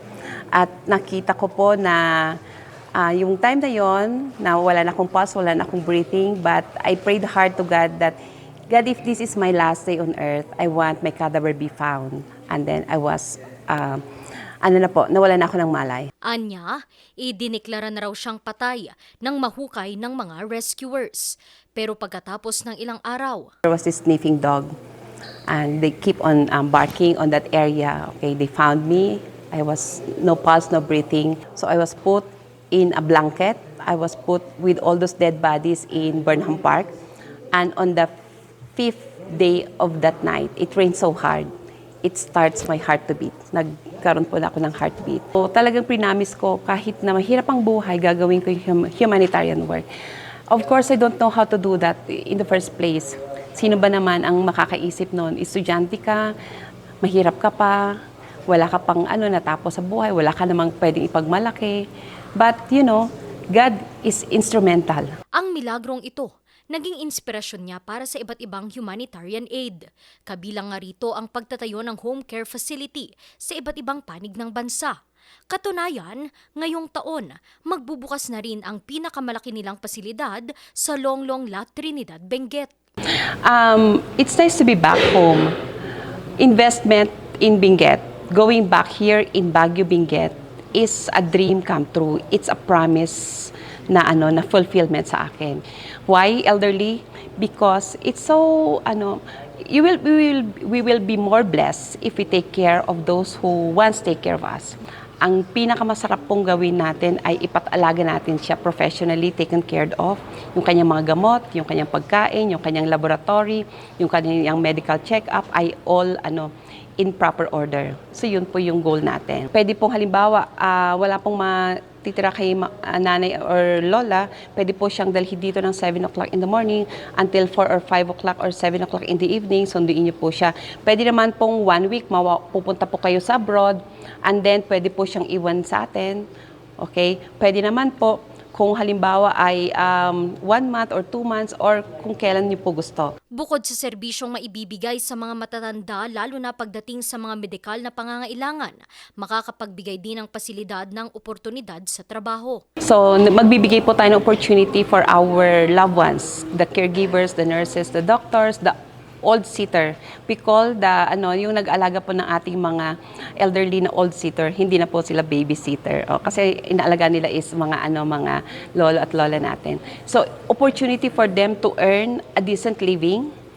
At nakita ko po na ah, yung time na yon na wala na akong pulse, wala na akong breathing, but I prayed hard to God that, God, if this is my last day on earth, I want my cadaver be found. And then I was, ah, ano na po, nawala na ako ng malay. Anya, idiniklara na raw siyang patay ng mahukay ng mga rescuers. Pero pagkatapos ng ilang araw, There was this sniffing dog, and they keep on um, barking on that area. Okay, they found me. I was no pulse, no breathing. So I was put in a blanket. I was put with all those dead bodies in Burnham Park. And on the fifth day of that night, it rained so hard. It starts my heart to beat. Nagkaroon po na ako ng heartbeat. So talagang prinamis ko, kahit na mahirap ang buhay, gagawin ko yung hum- humanitarian work. Of course, I don't know how to do that in the first place. Sino ba naman ang makakaisip noon? Estudyante ka, mahirap ka pa, wala ka pang ano natapos sa buhay, wala ka namang pwedeng ipagmalaki. But, you know, God is instrumental. ang milagrong ito naging inspirasyon niya para sa iba't ibang humanitarian aid. Kabilang nga rito ang pagtatayo ng home care facility sa iba't ibang panig ng bansa. Katunayan, ngayong taon, magbubukas na rin ang pinakamalaki nilang pasilidad sa Longlong La Trinidad, Benguet. Um, it's nice to be back home. Investment in Benguet, going back here in Baguio, Benguet, is a dream come true. It's a promise na ano na fulfillment sa akin. Why elderly? Because it's so ano you will we will we will be more blessed if we take care of those who once take care of us. Ang pinakamasarap pong gawin natin ay ipatalaga natin siya professionally taken care of. Yung kanyang mga gamot, yung kanyang pagkain, yung kanyang laboratory, yung kanyang medical check-up ay all ano in proper order. So yun po yung goal natin. Pwede pong halimbawa, ah, wala pong matitira kay ma- ah, nanay or lola, pwede po siyang dalhin dito ng 7 o'clock in the morning until 4 or 5 o'clock or 7 o'clock in the evening, sunduin niyo po siya. Pwede naman pong one week, mawa- pupunta po kayo sa abroad, and then pwede po siyang iwan sa atin. Okay? Pwede naman po kung halimbawa ay um, one month or two months or kung kailan niyo po gusto. Bukod sa serbisyong maibibigay sa mga matatanda lalo na pagdating sa mga medikal na pangangailangan, makakapagbigay din ng pasilidad ng oportunidad sa trabaho. So, magbibigay po tayo ng opportunity for our loved ones, the caregivers, the nurses, the doctors, the old sitter. We call the, ano, yung nag-alaga po ng ating mga elderly na old sitter, hindi na po sila babysitter. O, kasi inaalaga nila is mga, ano, mga lolo at lola natin. So, opportunity for them to earn a decent living,